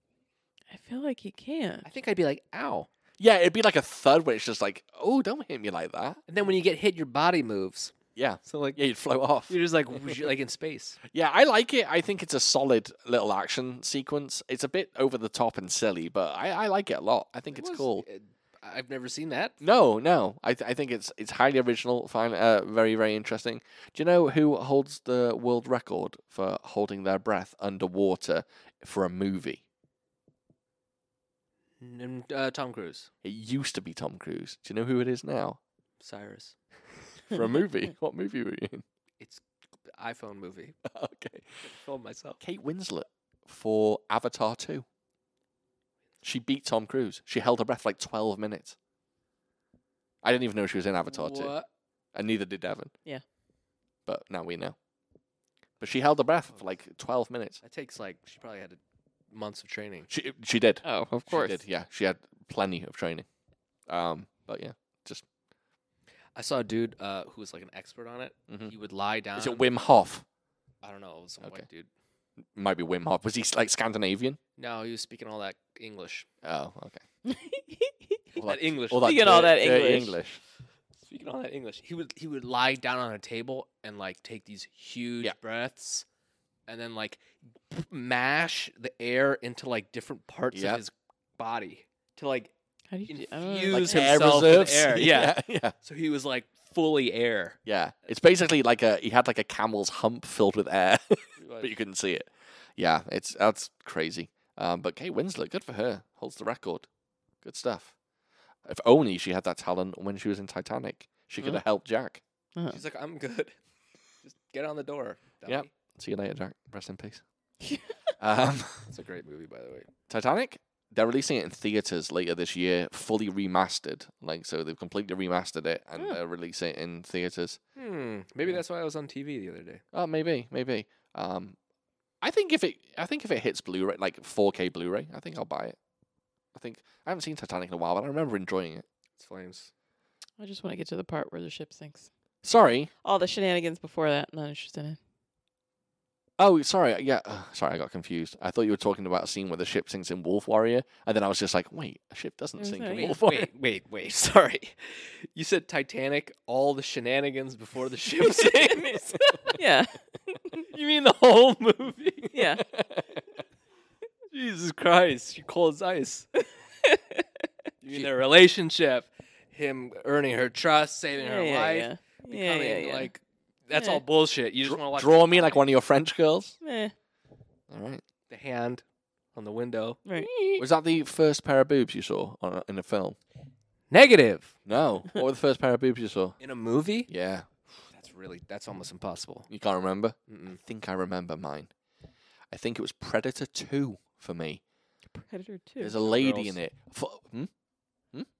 I feel like he can't. I think I'd be like, "Ow!" yeah it'd be like a thud where it's just like oh don't hit me like that And then when you get hit, your body moves. yeah So like, yeah you'd float off you're just like, whoosh, like in space. yeah i like it i think it's a solid little action sequence it's a bit over the top and silly but i, I like it a lot i think It it's was- cool it- I've never seen that. No, no. I th- I think it's it's highly original, fine, uh, very very interesting. Do you know who holds the world record for holding their breath underwater for a movie? And, uh, Tom Cruise, It used to be Tom Cruise. Do you know who it is now? Cyrus. For a movie? what movie were you in? It's iPhone movie. okay. I filmed myself. Kate Winslet for Avatar 2. She beat Tom Cruise. She held her breath for like 12 minutes. I didn't even know she was in Avatar 2. What? and neither did Devon. Yeah. But now we know. But she held her breath for like 12 minutes. That takes like she probably had a, months of training. She she did. Oh, of She did. Yeah, she had plenty of training. Um, but yeah, I saw a dude uh, who was like an expert on it. Mhm. He would lie down. Um, is it Wim Hof? I don't know. It was some Okay. white dude. Might be Wim Hof. Was he s- like Scandinavian? No, he was speaking all that English. Oh, okay. All that English. all that Speaking all dirty- that dirty English. English. Speaking all that English, he would he would lie down on a table and like take these huge Yeah. breaths, and then like mash the air into like different parts Yep. of his body to like How do you? I don't know. infuse Like air himself with reserves. air. Yeah. yeah, yeah, So he was like fully air. yeah. It's basically like a he had like a camel's hump filled with air, but you Like, couldn't see it. Yeah, it's that's crazy. Um, but Kate Winslet, good for her, holds the record. Good stuff. If only she had that talent when she was in Titanic, she could Yeah. have helped Jack. She's like, I'm good. Just get on the door. Yep. dummy." See you later, Jack. Rest in peace. um, It's a great movie, by the way. Titanic. They're releasing it in theaters later this year, fully remastered. Like so, they've completely remastered it and Hmm. they're releasing it in theaters. Hmm. Maybe Yeah. that's why I was on TV the other day. Oh, maybe, maybe. Um, I think if it, I think if it hits Blu-ray, like 4K Blu-ray, I think I'll buy it. I think I haven't seen Titanic in a while, but I remember enjoying it. It's flames. I just want to get to the part where the ship sinks. Sorry. All the shenanigans before that, not interested in. Oh, sorry. Yeah, ugh, sorry. I got confused. I thought you were talking about a scene where the ship sinks in Wolf Warrior, and then I was just like, wait, a ship doesn't There's sink no- in Wait, Wolf Warrior. Wait, wait, wait. Sorry. You said Titanic, all the shenanigans before the ship sinks. Yeah, you mean the whole movie? yeah. Jesus Christ, you're cold as ice. you mean their relationship, him earning her trust, saving her yeah, life, yeah, yeah. becoming yeah, yeah. like that's Yeah. all bullshit. You just Dra- want to watch draw me like one of your French girls. Eh. All right. the hand. on the window. Right. Was that the first pair of boobs you saw on a, in a film? Negative. No. What were the first pair of boobs you saw? In a movie? Yeah. That's really that's almost impossible. You can't remember? I Mm-mm. think I remember mine. I think it was Predator 2 for me. Predator There's a 2. lady Showgirls. in it. Fo- hmm?